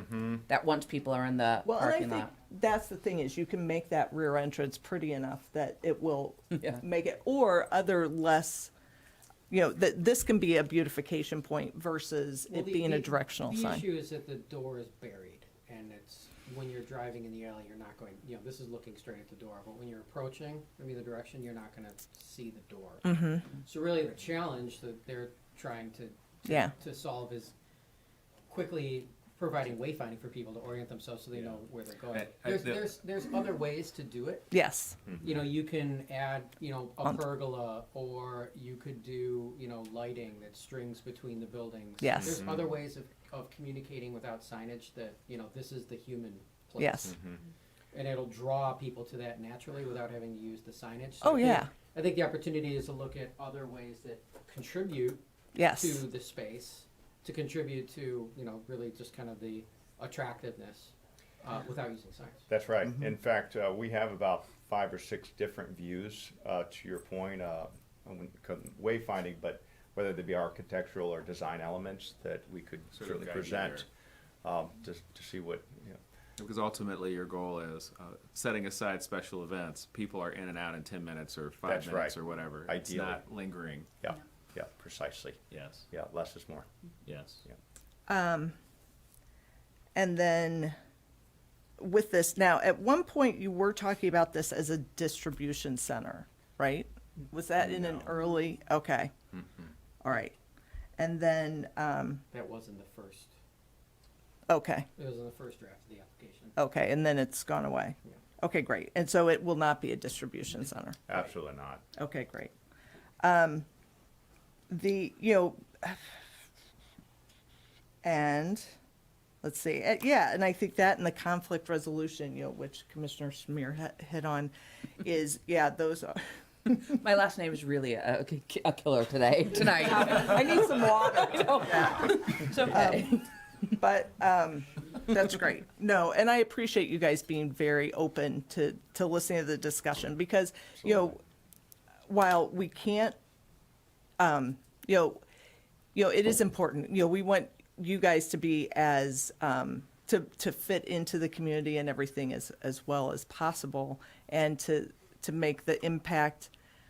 that once people are in the well, and I parking think lot. that's the thing is you can make that rear entrance pretty enough that it will Yeah. make it, or other less, you know, that this can be a beautification point versus Well, it the- being a the- directional The sign. issue is that the door is buried, and it's, when you're driving in the alley, you're not going, you know, this is looking straight at the door, but when you're approaching from either direction, you're not gonna see the door. Mm-hmm. So really, the challenge that they're trying to, Yeah. to, to solve is quickly providing wayfinding for people to orient themselves so they know where they're going. I- I- There's, the- there's, there's other ways to do it, Yes, you know, you can add, you know, a On- pergola, or you could do, you know, lighting that strings between the buildings. Yes. There's other ways of, of communicating without signage that, you know, this is the human place. yes, And it'll draw people to that naturally without having to use the signage. Oh, I think- yeah. I think the opportunity is to look at other ways that contribute yes, to the space, to contribute to, you know, really just kind of the attractiveness, uh, without using signs. That's right. Mm-hmm. In fact, uh, we have about five or six different views, uh, to your point, uh, on when it comes- wayfinding, but whether they be architectural or design elements that we could Sort of certainly guide you present, um, to, to see what, you know, Because ultimately, your goal is uh, setting aside special events. People are in and out in 10 minutes or five That's minutes right. or whatever. It's Ideally. not lingering. yeah, yeah, precisely. Yes. Yeah, less is more. Yes. Yeah. and then with this now at one point you were talking about this as a distribution center right was that in an early okay Mm-hmm. All right and then um, That wasn't the first, okay it was in the first draft of the application. okay and then it's gone away Yeah. okay great and so it will not be a distribution center Absolutely not. Okay, great. Um, the, you know, and, let's see, eh, yeah, and I think that and the conflict resolution, you know, which Commissioner Smear hit- hit on, is, yeah, those are, My last name is really a, a killer today, tonight. I need some water. it's okay. But, um, that's great. No, and I appreciate you guys being very open to, to listening to the discussion because, you know, while we can't, um, you know, you know, it is important, you know, we want you guys to be as, um, to, to fit into the community and everything as, as well as possible and to, to make the impact